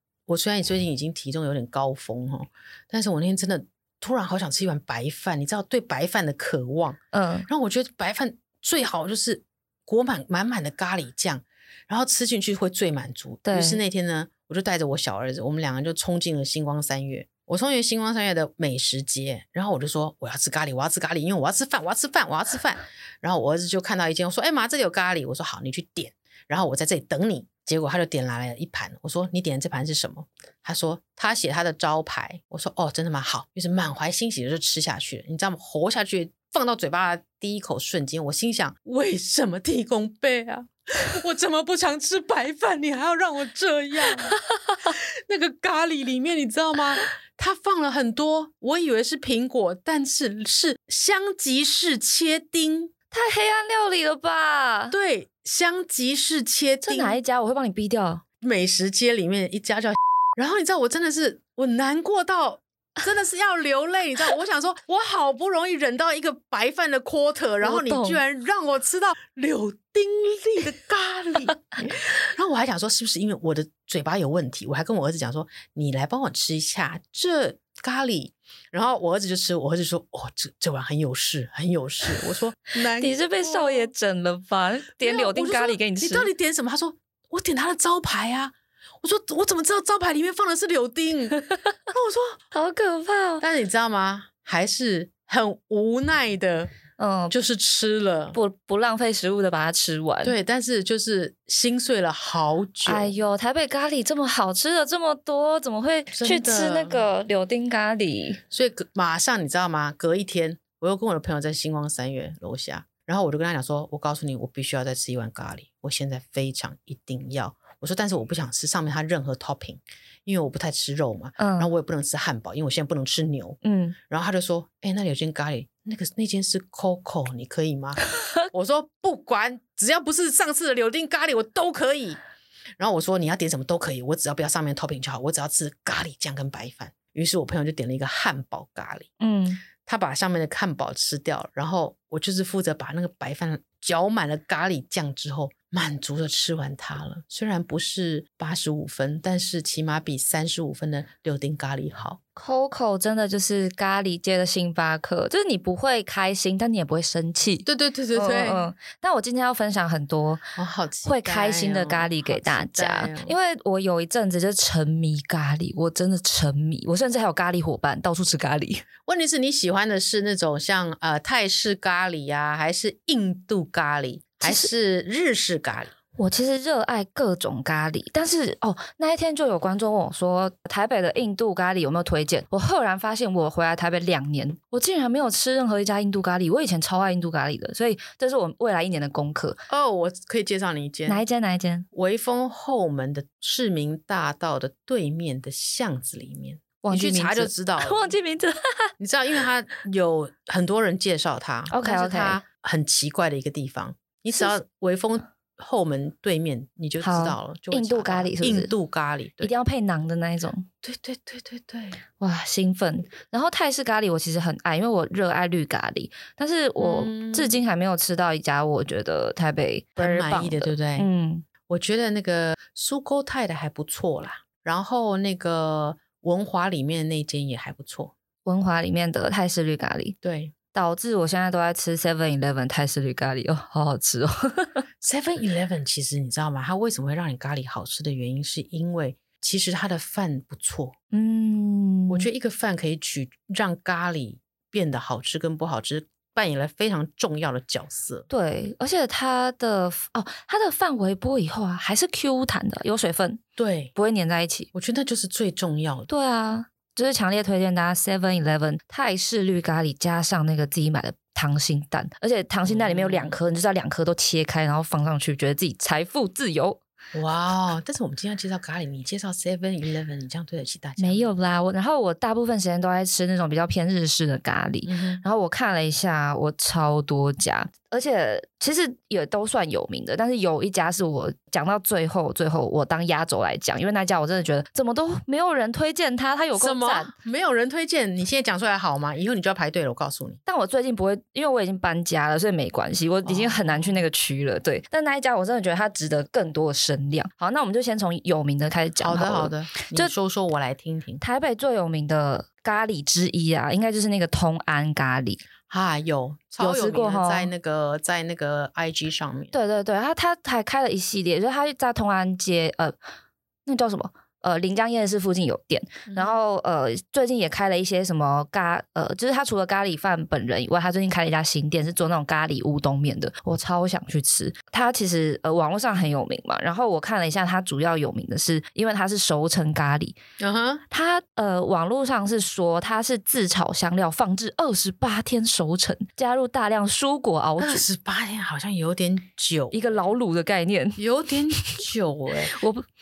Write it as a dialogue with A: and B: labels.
A: 我虽然最近已经体重有点高峰哈，但是我那天真的突然好想吃一碗白饭，你知道对白饭的渴望。
B: 嗯，
A: 然后我觉得白饭最好就是裹满满满的咖喱酱，然后吃进去会最满足。
B: 对
A: 于是那天呢，我就带着我小儿子，我们两个人就冲进了星光三月。我冲进星光三月的美食街，然后我就说我要吃咖喱，我要吃咖喱，因为我要吃饭，我要吃饭，我要吃饭。然后我儿子就看到一间，我说：“哎妈，这里有咖喱。”我说：“好，你去点。”然后我在这里等你。结果他就点来了一盘，我说：“你点的这盘是什么？”他说：“他写他的招牌。”我说：“哦，真的吗？好。”于是满怀欣喜的就吃下去了。你知道吗？活下去，放到嘴巴的第一口瞬间，我心想：为什么地宫背啊？ 我怎么不常吃白饭？你还要让我这样 啊、那个咖喱里面，你知道吗？它放了很多，我以为是苹果，但是是香吉士切丁。
B: 太黑暗料理了吧？
A: 对，香吉士切
B: 这
A: 丁，
B: 哪一家？我会帮你逼掉。
A: 美食街里面一家叫，然后你知道我真的是我难过到真的是要流泪，你知道，我想说我好不容易忍到一个白饭的 quarter，然后你
B: 懂
A: 居然让我吃到柳丁粒的咖喱， 然后我还想说是不是因为我的嘴巴有问题，我还跟我儿子讲说你来帮我吃一下这咖喱。然后我儿子就吃，我儿子说：“哦，这这碗很有势，很有势。”我说：“难
B: 你是被少爷
A: 过
B: 整了吧？
A: 哎没
B: 点
A: 有
B: 柳
A: 我
B: 丁
A: 就
B: 咖
A: 说
B: 喱给你吃，
A: 你到底点什么？他说我点他的招牌啊。我说我怎么知道招牌里面放的是柳丁？ 然后我说，
B: 好可怕哦。
A: 但是你知道吗？还是很无奈的，
B: 嗯，
A: 就是吃了。
B: 不不浪费食物的把它吃完。，
A: 对，但是就是心碎了好久。
B: 哎呦，台北咖喱这么好吃的这么多，怎么会去
A: 真的
B: 吃那个柳丁咖喱？
A: 所以隔马上你知道吗？隔一天，我又跟我的朋友在星光三月楼下，然后我就跟他讲说，我告诉你，我必须要再吃一碗咖喱，我现在非常一定要。我说，但是我不想吃上面它任何 topping，因为我不太吃肉嘛，
B: 嗯
A: 然后我也不能吃汉堡，因为我现在不能吃牛。
B: 嗯，
A: 然后他就说：“哎、那里有间咖喱，那个那间是 Coco，你可以吗？” 我说：“不管，只要不是上次的柳丁咖喱，我都可以。”然后我说：“你要点什么都可以，我只要不要上面 topping 就好，我只要吃咖喱酱跟白饭。”于是我朋友就点了一个汉堡咖喱，
B: 嗯，
A: 他把上面的汉堡吃掉了，然后我就是负责把那个白饭搅满了咖喱酱之后，满足的吃完它了。虽然不是八十五分，但是起码比三十五分的柳丁咖喱好。
B: Coco 真的就是咖喱界的星巴克，就是你不会开心，但你也不会生气。
A: 对对对对对，
B: 嗯嗯。那我今天要分享很多
A: 我好期哦
B: 会开心的咖喱给大家，因
A: 为
B: 为我有一阵子就沉迷咖喱，我真的沉迷，我甚至还有咖喱伙伴到处吃咖喱。
A: 问题是你喜欢的是那种像呃泰式咖喱呀、还是印度咖喱，还是日式咖喱？
B: 我其实热爱各种咖喱，但是哦，那一天就有观众问我说，台北的印度咖喱有没有推荐？我赫然发现，我回来台北两年，我竟然没有吃任何一家印度咖喱。我以前超爱印度咖喱的，所以这是我未来一年的功课。
A: 哦，我可以介绍你一间
B: 哪一间？哪一间？
A: 微风后门的市民大道的对面的巷子里面，
B: 忘
A: 你
B: 记
A: 去
B: 名
A: 查就
B: 字
A: 知道了。
B: 忘记名字。
A: 你知道，因为它有很多人介绍它
B: OK，OK
A: 但是它很奇怪的一个地方。你只要微风后门对面，你就知
B: 好
A: 道了。就会
B: 印度
A: 查到
B: 咖喱是不是
A: 印度咖喱，
B: 一
A: 对
B: 定要配馕的那一种。
A: 对对对对对，
B: 哇，兴奋！然后泰式咖喱我其实很爱，因为我热爱绿咖喱，但是我
A: 嗯
B: 至今还没有吃到一家我觉得台北
A: 很
B: 倍儿
A: 满
B: 棒
A: 意的，对不对？
B: 嗯，
A: 我觉得那个苏沟泰的还不错啦，然后那个文华里面那间也还不错。
B: 文华里面的泰式绿咖喱，
A: 对
B: 导致我现在都在吃 Seven Eleven 泰式绿咖喱哦，好好吃哦。
A: ，Seven Eleven 其实你知道吗？它为什么会让你咖喱好吃的原因，是因为其实它的饭不错。
B: 嗯，
A: 我觉
B: 得
A: 得一个饭可以取让咖喱变得好吃跟不好吃，扮演了非常重要的角色。
B: 对，而且它的哦，它的饭微波以后啊，还是 Q 弹的，有水分，
A: 对，
B: 不会粘在一起。
A: 我觉得那就是最重要的。
B: 对啊，就是强烈推荐大家 Seven Eleven 泰式绿咖喱加上那个自己买的溏心蛋，而且溏心蛋里面有两颗，你就知道两颗都切开，然后放上去，觉得自己财富自由。
A: 哇哦！但是我们今天要介绍咖喱，你介绍 Seven Eleven，你这样对得起大家吗
B: 没？有啦，我然后我大部分时间都在吃那种比较偏日式的咖喱。
A: 嗯哼
B: 然后我看了一下，我超多家，而且其实也都算有名的，但是有一家是我讲到最后，最后我当压轴来讲，因为那家我真的觉得怎么都没有人推荐它，它有
A: 什
B: 够赞
A: 么。？没有人推荐？你现在讲出来好吗？以后你就要排队了，我告诉你。
B: 但我最近不会，因为我已经搬家了，所以没关系，我已经很
A: 哦
B: 难去那个区了。对，但那一家我真的觉得它值得更多的声量。好，那我们就先从有名的开始讲
A: 好
B: 好
A: 的，
B: 了
A: 好。的，你
B: 就
A: 说说，我来听听。
B: 台北最有名的咖喱之一啊，应该就是那个通安咖喱。
A: 啊，有超
B: 吃
A: 有名
B: 过
A: 的，
B: 吼
A: 在那个在那个 IG 上面。
B: 对对对，他他还开了一系列，就是他在同安街呃，那叫什么？呃，临江夜市附近有店，
A: 嗯
B: 然后呃，最近也开了一些什么咖呃，就是他除了咖喱饭本人以外，他最近开了一家新店，是做那种咖喱乌冬面的，我超想去吃。他其实呃网络上很有名嘛，然后我看了一下，他主要有名的是因为他是熟成咖喱，
A: 嗯哼，
B: 他呃，网络上是说它是自炒香料，放置二十八天熟成，加入大量蔬果熬
A: 二
B: 煮，
A: 十八天好像有点久，
B: 一个老卤的概念。
A: 有点 久哎、
B: 我不